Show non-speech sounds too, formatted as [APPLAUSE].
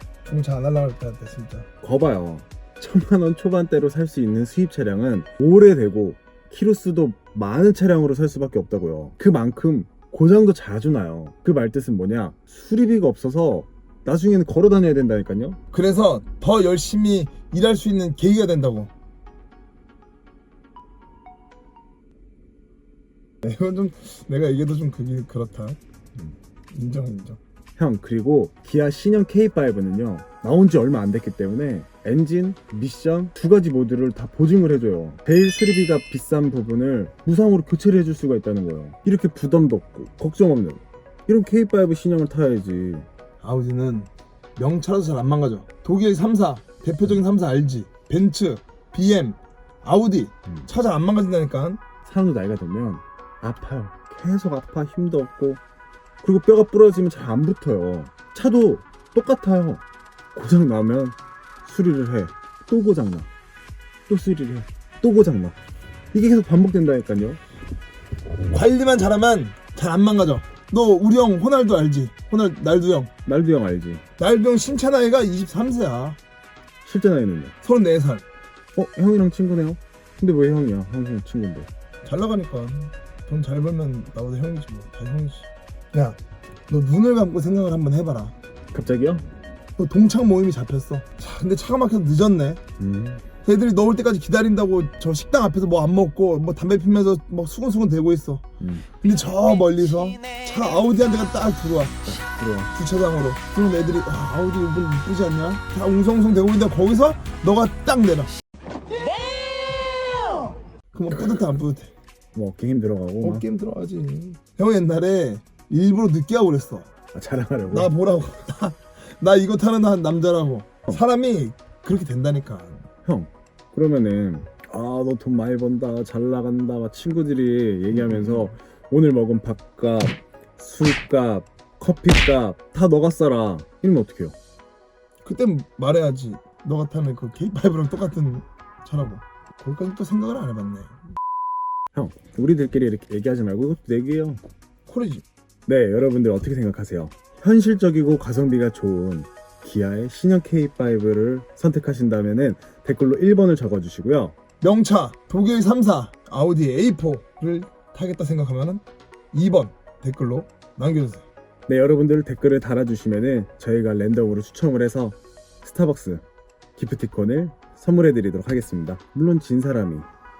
중차 안 하려고 같아 진짜 거봐요. 천만 원 초반대로 살 수 있는 수입 차량은 오래되고 키로수도 많은 차량으로 살 수밖에 없다고요. 그만큼 고장도 자주 나요. 그 말뜻은 뭐냐? 수리비가 없어서 나중에는 걸어 다녀야 된다니까요. 그래서 더 열심히 일할 수 있는 계기가 된다고 네, 이건 좀 내가 얘기해도 좀 그게 그렇다 음. 인정 인정 형 그리고 기아 신형 K5는요 나온 지 얼마 안 됐기 때문에 엔진, 미션 두 가지 모드를 다 보증을 해줘요. 제일 수리비가 비싼 부분을 무상으로 교체를 해줄 수가 있다는 거예요. 이렇게 부담도 없고 걱정 없는 이런 K5 신형을 타야지. 아우디는 명차도 잘안 망가져 독일 3사 대표적인 3사 알지 벤츠 BM 아우디 음. 차잘 안 망가진다니까 사람도 나이가 들면 아파요. 계속 아파 힘도 없고 그리고 뼈가 부러지면 잘 안 붙어요. 차도 똑같아요. 고장 나면 수리를 해. 또 고장 나. 또 수리를 해. 또 고장 나. 이게 계속 반복된다니까요. 관리만 잘하면 잘 안 망가져 너 우리 형 호날두 알지 호날 날두 형 날도 형 알지? 날두 형 신차 나이가 23세야 실제 나이는요? 34살 어? 형이랑 친구네요? 근데 왜 형이야? 형이랑 친구인데. 잘 나가니까 돈 잘 벌면 나보다 형이지 뭐 다 형이지 야 너 눈을 감고 생각을 한번 해봐라 갑자기요? 너 동창 모임이 잡혔어 자 근데 차가 막혀서 늦었네 음. 애들이 너올 때까지 기다린다고 저 식당 앞에서 뭐 안 먹고 뭐 담배 피면서 막 수근수근 대고 있어 음. 근데 저 멀리서 차 아우디 한 대가 딱 들어와 들어와. 주차장으로 그럼 애들이 아, 아우디 이분 이쁘지 않냐 다 웅성웅성 대고 있는데 거기서 너가 딱 내려 그럼 뿌듯해 안 뿌듯해 뭐힘 들어가고 어 막. 게임 들어가지 형 옛날에 일부러 늦게 하고 그랬어 아, 자랑하려고. 나 보라고. [LAUGHS] 나, 나 이거 타는 한 남자라고. 사람이 그렇게 된다니까. 형 그러면은 아 너 돈 많이 번다 잘 나간다 막 친구들이 얘기하면서 오늘 먹은 밥값 술값 커피값 다 너가 써라 이러면 어떡해요 그땐 말해야지. 너가 타는 그 K5랑 똑같은 차라고. 거기까지 또 생각을 안 해봤네. 형 우리들끼리 이렇게 얘기하지 말고 이것도 내기예요 콜이지. 네 여러분들 어떻게 생각하세요 현실적이고 가성비가 좋은 기아의 신형 K5를 선택하신다면은 댓글로 1번을 적어주시고요 명차 독일 3사 아우디 A4를 타겠다 생각하면은 2번 댓글로 남겨주세요. 네 여러분들 댓글을 달아주시면은 저희가 랜덤으로 추첨을 해서 스타벅스 기프티콘을 선물해 드리도록 하겠습니다 물론 진 사람이